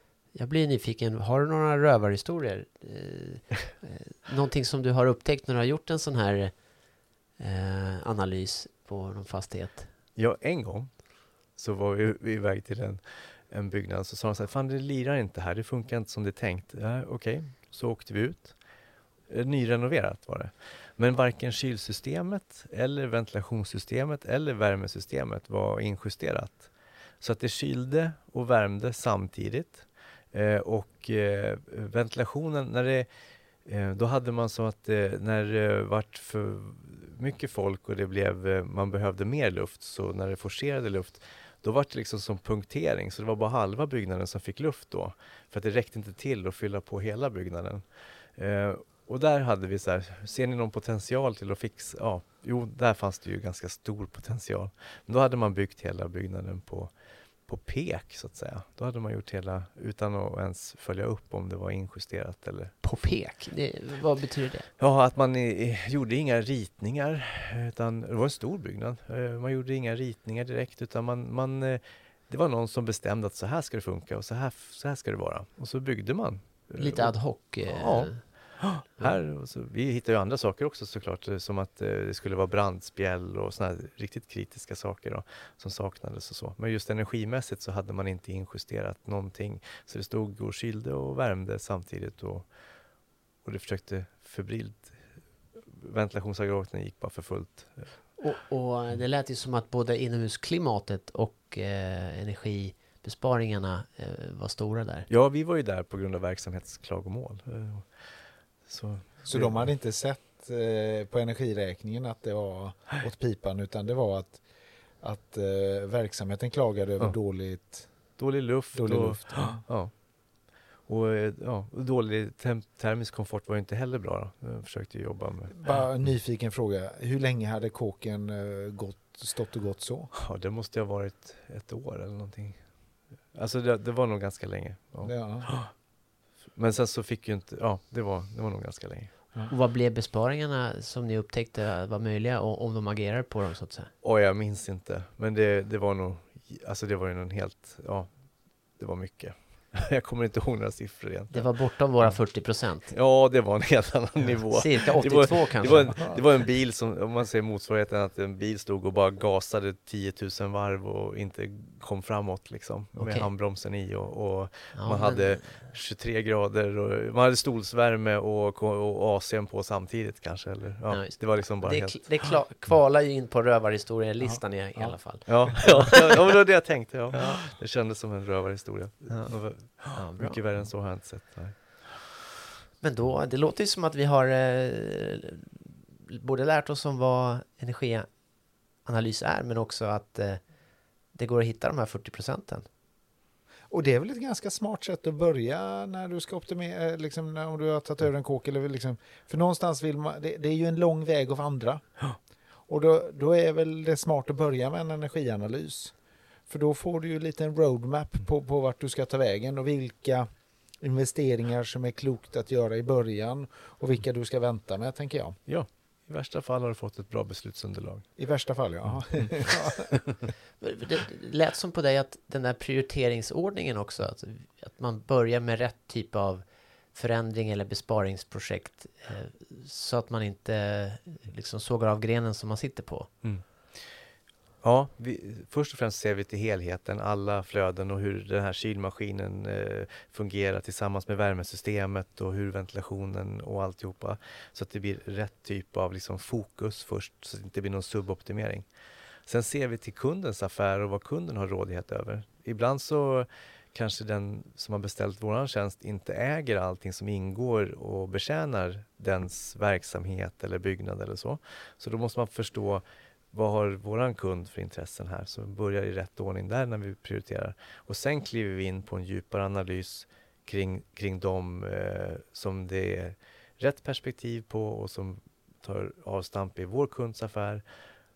jag blir nyfiken, har du några rövarhistorier? Eh, eh, någonting som du har upptäckt när du har gjort en sån här eh, analys på någon fastighet? Ja, en gång så var vi iväg till en, en byggnad så sa de så här, fan det lirar inte här, det funkar inte som det är tänkt. Ja, Okej, okay. så åkte vi ut. Eh, nyrenoverat var det. Men varken kylsystemet eller ventilationssystemet eller värmesystemet var injusterat. Så att det kylde och värmde samtidigt. Eh, och eh, ventilationen, när det, eh, då hade man så att eh, när det vart för mycket folk och det blev, eh, man behövde mer luft, så när det forcerade luft, då var det liksom som punktering, så det var bara halva byggnaden som fick luft då. För att det räckte inte till att fylla på hela byggnaden. Eh, och där hade vi så här, ser ni någon potential till att fixa? Ja, jo, där fanns det ju ganska stor potential. Men då hade man byggt hela byggnaden på på pek så att säga. Då hade man gjort hela utan att ens följa upp om det var injusterat eller... På pek? Det, vad betyder det? Ja, att man i, gjorde inga ritningar utan det var en stor byggnad. Eh, man gjorde inga ritningar direkt utan man, man eh, det var någon som bestämde att så här ska det funka och så här, så här ska det vara. Och så byggde man. Lite ad hoc? Ja, här, så, vi hittar ju andra saker också såklart, eh, som att eh, det skulle vara brandspjäll och sådana riktigt kritiska saker då, som saknades och så. Men just energimässigt så hade man inte injusterat någonting. Så det stod och kylde och värmde samtidigt och, och det försökte febrilt. Ventilationsaggregaten gick bara för fullt. Och, och, det lät ju som att både inomhusklimatet och eh, energibesparingarna eh, var stora där. Ja, vi var ju där på grund av verksamhetsklagomål. Eh, så, så de hade inte sett eh, på energiräkningen att det var åt pipan utan det var att, att eh, verksamheten klagade över ja. dåligt Dålig luft. Dålig och, luft ja. ja. Och eh, ja, dålig termisk komfort var inte heller bra. Då. Jag försökte jobba med... Bara en nyfiken fråga. Hur länge hade kåken eh, gått, stått och gått så? Ja, det måste ha varit ett år eller någonting. Alltså det, det var nog ganska länge. Ja. Ja. Men sen så fick ju inte, ja det var, det var nog ganska länge. Och vad blev besparingarna som ni upptäckte var möjliga och om de agerar på dem så att säga? Oj, jag minns inte. Men det, det var nog, alltså det var ju någon helt, ja, det var mycket. Jag kommer inte ihåg några siffror egentligen. Det var bortom våra 40 procent. Ja, det var en helt annan nivå. Cirka 82 det var, kanske. Det var, en, det var en bil som, om man säger motsvarigheten, att en bil stod och bara gasade 10 000 varv och inte kom framåt liksom. Med Okej. handbromsen i och, och Ja, man men hade 23 grader och man hade stolsvärme och, och AC'n på samtidigt kanske. Eller, ja, Ja, just det var liksom bara det, helt... det kla- kvalar ju in på rövarhistorielistan i, i alla fall. Ja, ja, ja, ja, det var det jag tänkte. Ja. Det kändes som en rövarhistoria. Ja. Mycket värre än så har jag inte sett. Nej. Men då, det låter ju som att vi har eh, både lärt oss om vad energianalys är, men också att eh, det går att hitta de här 40 procenten. Och det är väl ett ganska smart sätt att börja när du ska optimera, liksom, när- om du har tagit över en kåk. Eller liksom, för någonstans vill man, det, det är ju en lång väg att vandra. Och då, då är väl det smart att börja med en energianalys. För då får du ju lite en roadmap på, på vart du ska ta vägen och vilka investeringar som är klokt att göra i början och vilka du ska vänta med, tänker jag. Ja, i värsta fall har du fått ett bra beslutsunderlag. I värsta fall, ja. Det, det lät som på dig att den där prioriteringsordningen också, att, att man börjar med rätt typ av förändring eller besparingsprojekt eh, så att man inte liksom sågar av grenen som man sitter på. Ja, vi, först och främst ser vi till helheten, alla flöden och hur den här kylmaskinen eh, fungerar tillsammans med värmesystemet och hur ventilationen och alltihopa. Så att det blir rätt typ av liksom fokus först, så att det inte blir någon suboptimering. Sen ser vi till kundens affär och vad kunden har rådighet över. Ibland så kanske den som har beställt våran tjänst inte äger allting som ingår och betjänar dens verksamhet eller byggnad eller så. Så då måste man förstå vad har våran kund för intressen här? Så vi börjar i rätt ordning där när vi prioriterar. Och sen kliver vi in på en djupare analys kring, kring de eh, som det är rätt perspektiv på och som tar avstamp i vår kunds affär.